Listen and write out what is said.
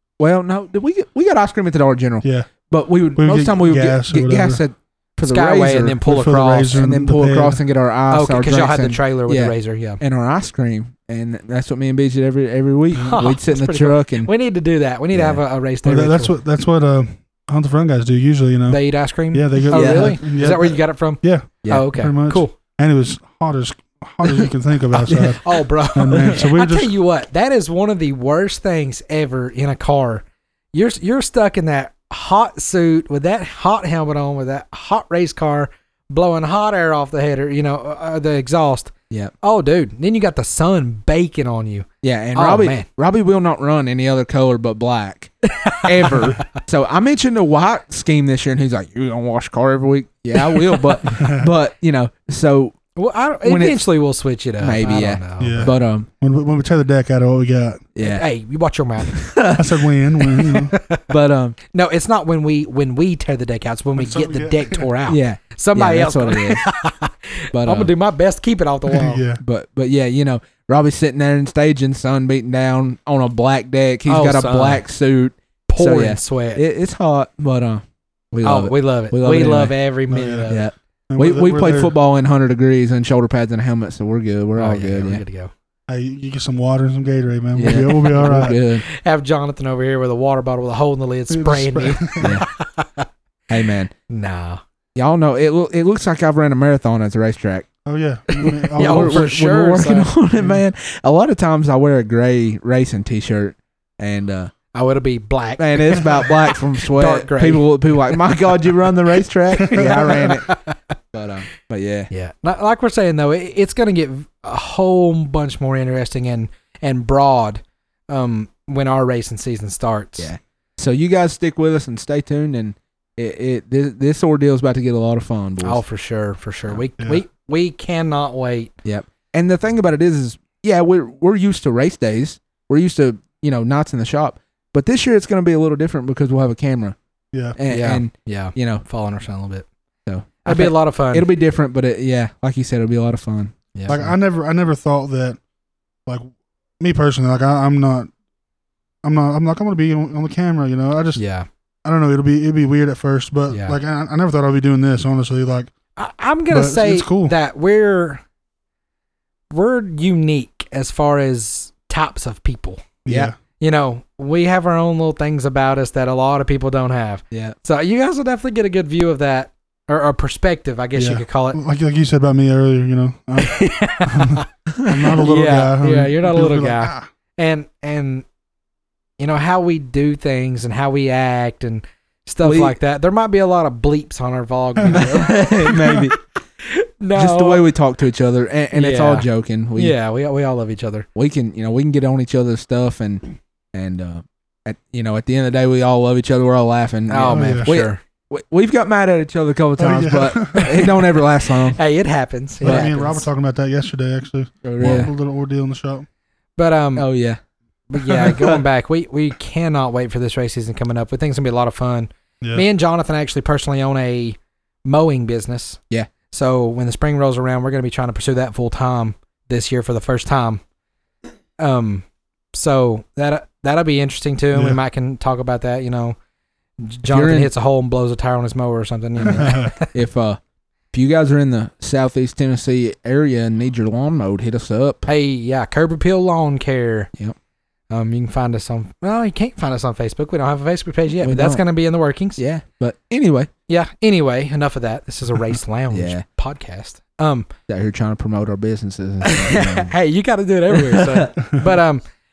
Well, no, did we get we got ice cream at the Dollar General, Yeah, but we would We would most get time we would gas or get, get gas at for the Skyway razor and then pull For the across. razor. and then the pull pay- across and get our ice. Oh, okay, our because y'all drinks had the and- trailer with yeah. the razor. Yeah, and our ice cream, and that's what me and B did every every week. Huh, We'd sit that's in the pretty cool. truck and we need to do that. We need Mm. Yeah. to have a, a race day. Well, that- that's ritual. what that's what uh, hunt the front guys do usually. You know. they eat ice cream. yeah, they go. Oh, yeah. really? Yeah. Is that where you got it from? Yeah. Yeah, oh, okay. pretty much. Cool. And it was hot as hot as you can think of outside. Oh, bro. Oh, man. So we I were just- tell you what, that is one of the worst things ever in a car. You're you're stuck in that hot suit with that hot helmet on with that hot race car blowing hot air off the header, you know, uh, uh, the exhaust. Yep. Oh, dude. Then you got the sun baking on you. yeah. And Oh, Robbie man. Robbie will not run any other color but black ever. so I mentioned the white scheme this year, and he's like, "You gonna wash car every week?" Yeah, I will, but but you know, so Well, I don't, When it's- eventually we'll switch it up. Maybe, I yeah. Don't know. yeah. but um, when, we- when we tear the deck out of what we got, yeah, Hey, you watch your mouth. I said win, win. You know. but um, No, it's not when we when we tear the deck out. It's when we When some- get the yeah. deck tore out. yeah, Somebody yeah, else. That's what it is. But I'm um, gonna do my best to keep it off the wall. yeah. but but yeah, you know, Robbie's sitting there and staging, sun beating down on a black deck. He's Oh, got a son. black suit. Pouring yeah. sweat. It, it's hot, but uh, we oh, love it. we love it. We We love, love it anyway. every minute yeah. of it. yeah. And We, we're- we we're played there. football in 100 degrees and shoulder pads and helmets, so we're good. We're Oh, all yeah, good. we're Yeah. good to go. Hey, you get some water and some Gatorade, man. We'll, Yeah. be, we'll be all We're right. good. Have Jonathan over here with a water bottle with a hole in the lid spraying me. Yeah. hey, man. Nah. Y'all know it, loo- it looks like I've ran a marathon at the racetrack. Oh yeah. I mean, all Yeah, the- we're- for sure, When we're working son. Mm-hmm. on it, man. A lot of times I wear a gray racing t shirt. And uh, Oh, it'll be black. man, it's about black from sweat. Dark gray. People, people like, my God, you run the racetrack? yeah, I ran it. But um, but yeah, Yeah. Like like we're saying though, it, it's going to get a whole bunch more interesting and and broad um when our racing season starts. Yeah. so you guys stick with us and stay tuned. And it, it this, this ordeal is about to get a lot of fun, boys. Oh, for sure, for sure. We Yeah. we we cannot wait. And the thing about it is, is yeah, we're we're used to race days. We're used to you know nights in the shop. But this year it's going to be a little different because we'll have a camera. yeah. And, Yeah. and Yeah. you know, Following our son a little bit. so I It'll be a think lot of fun. it'll be different. But it, yeah, like you said, it'll be a lot of fun. yeah. Like I never, I never thought that. Like me personally, like I, I'm not, I'm not, I'm not going to be on, on the camera. You know, I just, yeah. I don't know. It'll be, it'll be weird at first, but Yeah. like I, I never thought I'd be doing this. Honestly, like I, I'm gonna But it's- say it's cool. that we're we're unique as far as types of people. Yeah. You know, we have our own little things about us that a lot of people don't have. Yeah, So you guys will definitely get a good view of that or a perspective, I guess you Yeah. could call it. Like like you said about me earlier, you know, I'm, I'm not a little Yeah, guy. I yeah, mean, you're not a people little be like, guy. "Ah." and and you know how we do things and how we act and stuff We- like that. There might be a lot of bleeps on our vlog. video. maybe no, just the way we talk to each other, and, and it's all Yeah. joking. We yeah, we we all love each other. we can you know we can get on each other's stuff, and and uh, at you know at the end of the day we all love each other. We're all laughing. Oh Yeah. man, for We- sure. we, we've got mad at each other a couple of Oh, times, yeah. but it don't ever last long. Hey, it happens. It Yeah, me happens. and Rob were talking about that yesterday, actually. Yeah. A little ordeal in the shop. But um, Oh yeah. but yeah, going back, we we cannot wait for this race season coming up. We think it's gonna be a lot of fun. Yeah. Me and Jonathan actually personally own a mowing business. Yeah. So when the spring rolls around, we're gonna be trying to pursue that full time this year for the first time. Um, so that that'll be interesting too, and we Yeah. might can talk about that. You know, J- you're Jonathan in- hits a hole and blows a tire on his mower or something. You know. if uh if you guys are in the southeast Tennessee area and need your lawn mowed, hit us up. Hey, yeah, Curb Appeal Lawn Care. Yep. Um, you can find us on. Well, you can't find us on Facebook. We don't have a Facebook page yet, We but that's don't. going to be in the workings. Yeah. Yeah. But anyway, Anyway, enough of that. This is a race lounge Yeah. podcast. Um. out here trying to promote our businesses. And stuff, you know. hey, you got to do it everywhere. So. but um,